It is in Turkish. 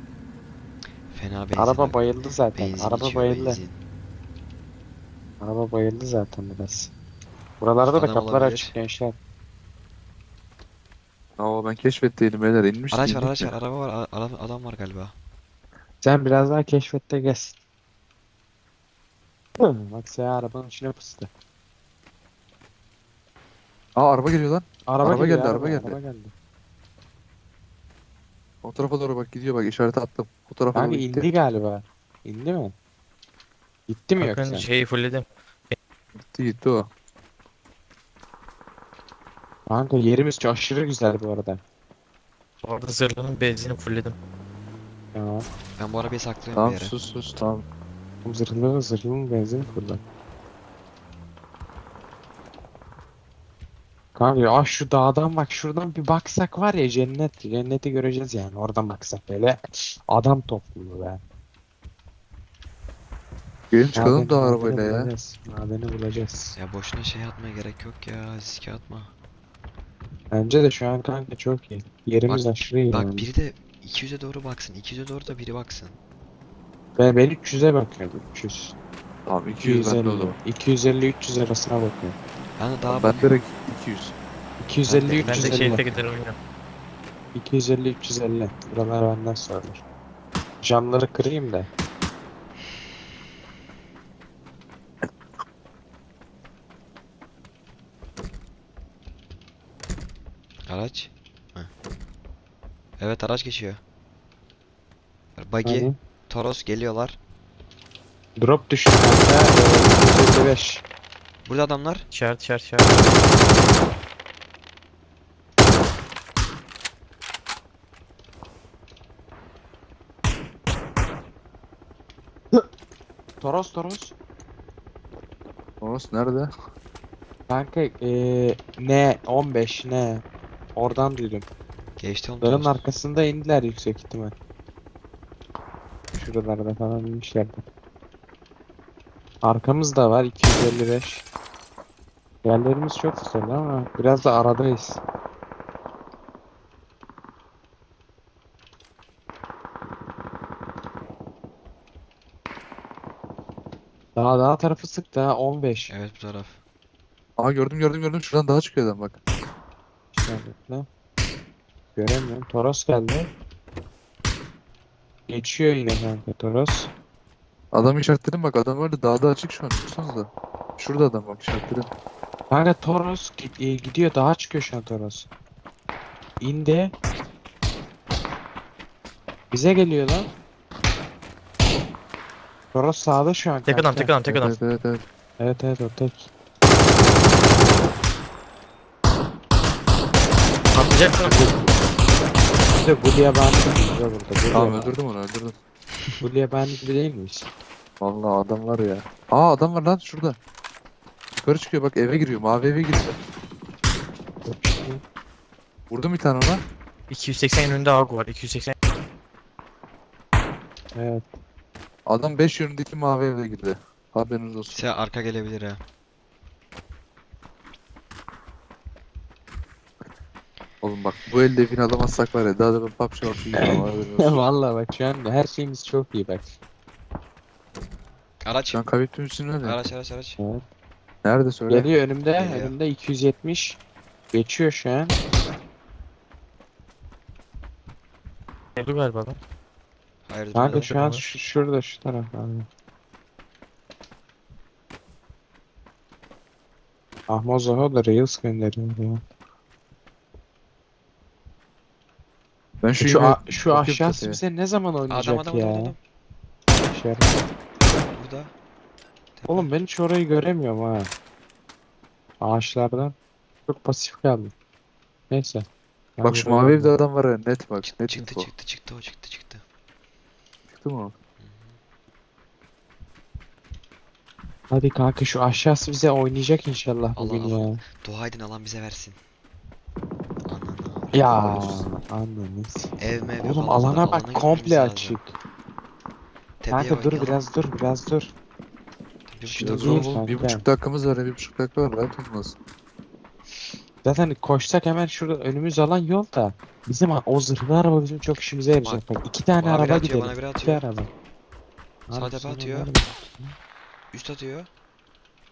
Fena benzin. Araba bayıldı zaten. Benzin Araba içiyor, bayıldı. benzin. Araba bayıldı zaten biraz. Buralarda da Adam kapılar olabilir. açık gençler. Aa ben keşfetteydim beyler inmiş. Araç var araç mi? var araba var a- ara- adam var galiba. Sen biraz daha keşfette gez. Hı, Bak sen arabanın içine pıstı. Aa araba geliyor lan. Araba, Araba geliyor, geldi, araba geldi. Araba geldi. O tarafa doğru bak gidiyor bak işareti attım. O tarafa doğru gitti. indi galiba. İndi mi? Gitti mi Bakın yoksa? şeyi fullledim. Gitti gitti o. Kanka yerimiz çok aşırı güzel bu arada. Orada zırhının benzini fullledim. Tamam. Ben bu arabayı saklıyorum Tamam bir yere. sus sus tamam. Zırhlı zırhlı benzin. Kanka ya şu dağdan bak şuradan bir baksak var ya cennet cenneti göreceğiz yani oradan baksak böyle adam topluluğu be. Gelin çıkalım da arabayla ya. Madeni bulacağız. Ya boşuna şey atmaya gerek yok ya. Riske atma. Bence de şu an kanka çok iyi. Yerimiz aşırı iyi. Bak yani. biri de 200'e doğru baksın. 200'e doğru da biri baksın. Ben, ben 300'e bakıyorum 300. Tamam 200 bende o 250 zaman. 250 300 arasına bakıyorum. Ben de daha Ben bak. direkt 200. 250 Ben de- Ben de 350. keyifle gider oynuyorum. 250 350. Buralar benden sorulur. Camları kırayım da. Araç. Heh. Evet araç geçiyor. Buggy? Toros geliyorlar. Drop düştü kanka. e, 255. Burada adamlar. İşaret işaret işaret. Toros Toros. Orası nerede? Kanka eee ne 15 ne? Oradan duydum. Geçti Dağın Toros. arkasında indiler yüksek ihtimal. Şuralarda falan inmişlerdi. Arkamızda var 255. Yerlerimiz çok güzel ama biraz da aradayız. Daha daha tarafı sık daha 15. Evet bu taraf. Aa gördüm gördüm gördüm. Şuradan daha çıkıyor adam bak. İşaretle. Göremiyorum. Toros geldi. Geçiyor yine kanka Toros. Adam işaretledim bak adam öyle dağda açık şu an. Baksanıza. Şurada adam bak işaretledim. Kanka Toros gi- e, gidiyor daha çıkıyor şu an Toros. İndi. Bize geliyor lan. Toros sağda şu an Tek adam kanka. tek adam tek adam. Evet evet evet. Evet evet o tek. Bir de bu yabani burada burada. Tamam öldürdüm onu öldürdüm. Bu yabani gibi değil miyiz? Vallahi adam var ya. Aa adam var lan şurada. Yukarı çıkıyor bak eve giriyor. Mavi eve giriyor. Vurdum bir tane ona. 280 önünde Agu var. 280. Evet. Adam 5 yönündeki mavi eve girdi. Haberiniz olsun. Size arka gelebilir ha. Oğlum bak bu elde evini alamazsak var ya daha da ben haberiniz olsun. Vallahi bak şu an her şeyimiz çok iyi bak. Araç. Şu an kaybettiğimiz için öyle. Araç araç araç. Nerede söyle. Geliyor önümde, Geliyor. önümde 270. Geçiyor şu an. Oldu galiba lan. Hayır Kanka şu an şu, şurada şu taraf abi. Ahmoz Zaho da Reels gönderiyor ya. Ben şu, Şu, yemeği a- şu çatıya. bize ne zaman oynayacak Adam adam ya? adam. Burada. Oğlum ben hiç orayı göremiyorum ha. Ağaçlardan. Çok pasif kaldım. Neyse. Ben Bak şu mavi evde bakıyorum. adam var ya net bak. Çıktı Net çıktı info. çıktı çıktı o çıktı çıktı. Çıktı mı? o? Hadi kanka şu aşağısı bize oynayacak inşallah Allah bugün Allah. ya. Dua edin alan bize versin. Ya anladınız. Ev mev yok, Oğlum alan- alana alana bak komple açık. Kanka dur biraz dur biraz dur. Bir buçuk dakika dur oldu. bir buçuk dakikamız var ya bir buçuk dakika var rahat olmaz. Zaten koşsak hemen şurada önümüz alan yol da. Bizim o zırhlı araba bizim çok işimize yarayacak. Bak iki tane Bana araba atıyor, gidelim. bana İki atıyor. araba. Sağ tepe atıyor. Üst atıyor.